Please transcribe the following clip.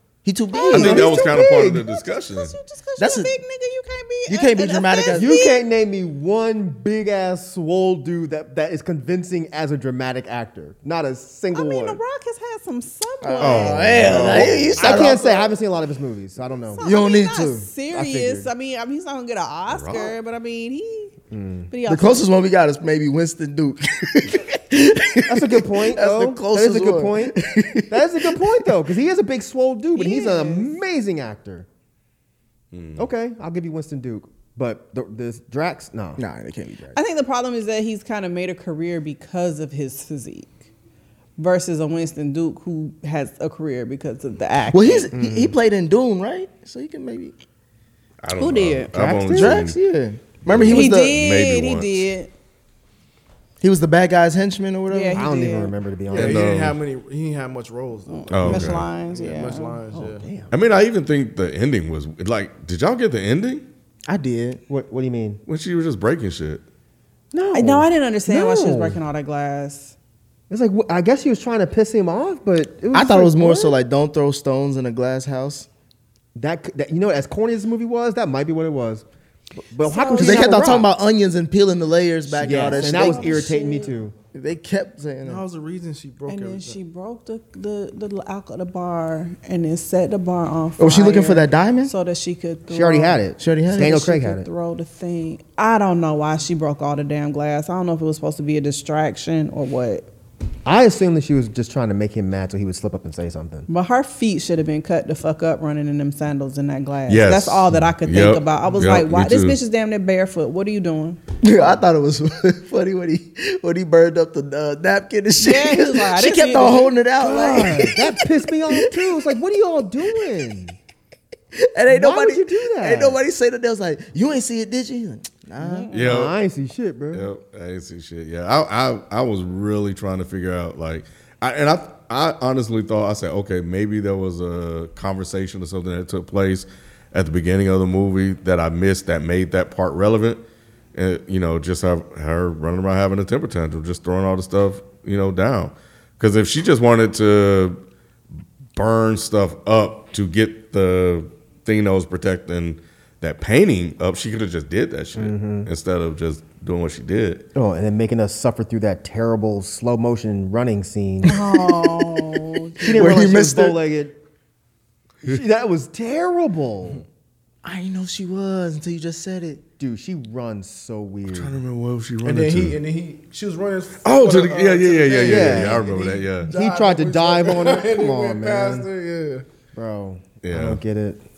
He too big. I think that was too kind of part of the discussion. Just because That's you're a a- big nigga, you can't be. you can't be dramatic as- You can't name me one big ass swole dude that, that is convincing as a dramatic actor. Not a single I mean, one. The Rock has had some somewhat. Oh hell, he, he I can't say I haven't seen a lot of his movies, so I don't know. So, You don't mean, need not to. Serious. figured. I, mean, I mean, he's not gonna get an Oscar, but I mean, he. Mm. But he The closest one we got is maybe Winston Duke. That's a good point. That's the though. That is a good one. point. that is a good point though, because he is a big swole dude, but He he's an amazing actor. Hmm. Okay, I'll give you Winston Duke, but the, this Drax, no. nah, they can't be Drax. I think the problem is that he's kind of made a career because of his physique, versus a Winston Duke who has a career because of the act. Well, he's he, he hmm. played in Doom, right? So he can maybe I don't Who know. did? Drax? Drax. Yeah, remember he he, was the did. maybe He once. did. He was the bad guy's henchman or whatever. Yeah, I don't did. even remember to be Yeah, honest. he And, didn't have many. He didn't have much roles though. Oh, Much okay. lines. Yeah. Yeah, much lines. Oh, yeah. damn. I mean, I even think the ending was like. Did y'all get the ending? I did. What What do you mean? when she was just breaking shit. No, I know I didn't understand why she was No. breaking all that glass. It's like wh- I guess he was trying to piss him off, but it was I just thought like, it was more what? so like don't throw stones in a glass house. that, c- that. You know, as corny as this movie was, that might be what it was. But, but how come Because they kept on talking about onions and peeling the layers back and all that and shit. that was They- irritating me too. They kept saying That that. was the reason she broke And then everything. she broke the the, the alcohol the bar and then set the bar on fire. Oh, was she looking for that diamond? so that she could. Throw, She already had it. She already had it? Daniel she Craig could had it. Throw the thing. I don't know why she broke all the damn glass. I don't know if it was supposed to be a distraction or what. I assumed that she was just trying to make him mad so he would slip up and say something. But her feet should have been cut the fuck up running in them sandals in that glass. Yes. That's all that I could Yep. think about. I was Yep, like, why? This too. bitch is damn near barefoot. What are you doing? Yeah, I thought it was funny when he when he burned up the uh, napkin and shit. Yeah, he like, she kept on holding it out. God, Like, that pissed me off too. It's like, what are y'all doing? and ain't Why nobody would you do that? Ain't nobody say that. They was like, you ain't see it, did you? Like, nah. Yeah, Nah, I ain't see shit, bro. Yep, I didn't see shit. Yeah, I, I I was really trying to figure out like, I, and I I honestly thought I said okay maybe there was a conversation or something that took place at the beginning of the movie that I missed that made that part relevant. And you know, just have her running around having a temper tantrum, just throwing all the stuff you know down. Because if she just wanted to burn stuff up to get the thing that was protecting that painting up, she could have just did that shit instead of just doing what she did. Oh, and then making us suffer through that terrible slow motion running scene. Oh, She didn't Where realize he missed her? bow legged. That was terrible. I didn't know she was until you just said it. Dude, she runs so weird. I don't remember what she running and then to. he and then he she was running. oh, to for the, uh, yeah, yeah, yeah, yeah, yeah, yeah. yeah, I remember that. Yeah, He tried to dive on her. Come on, man. her, yeah. Bro, I don't get it.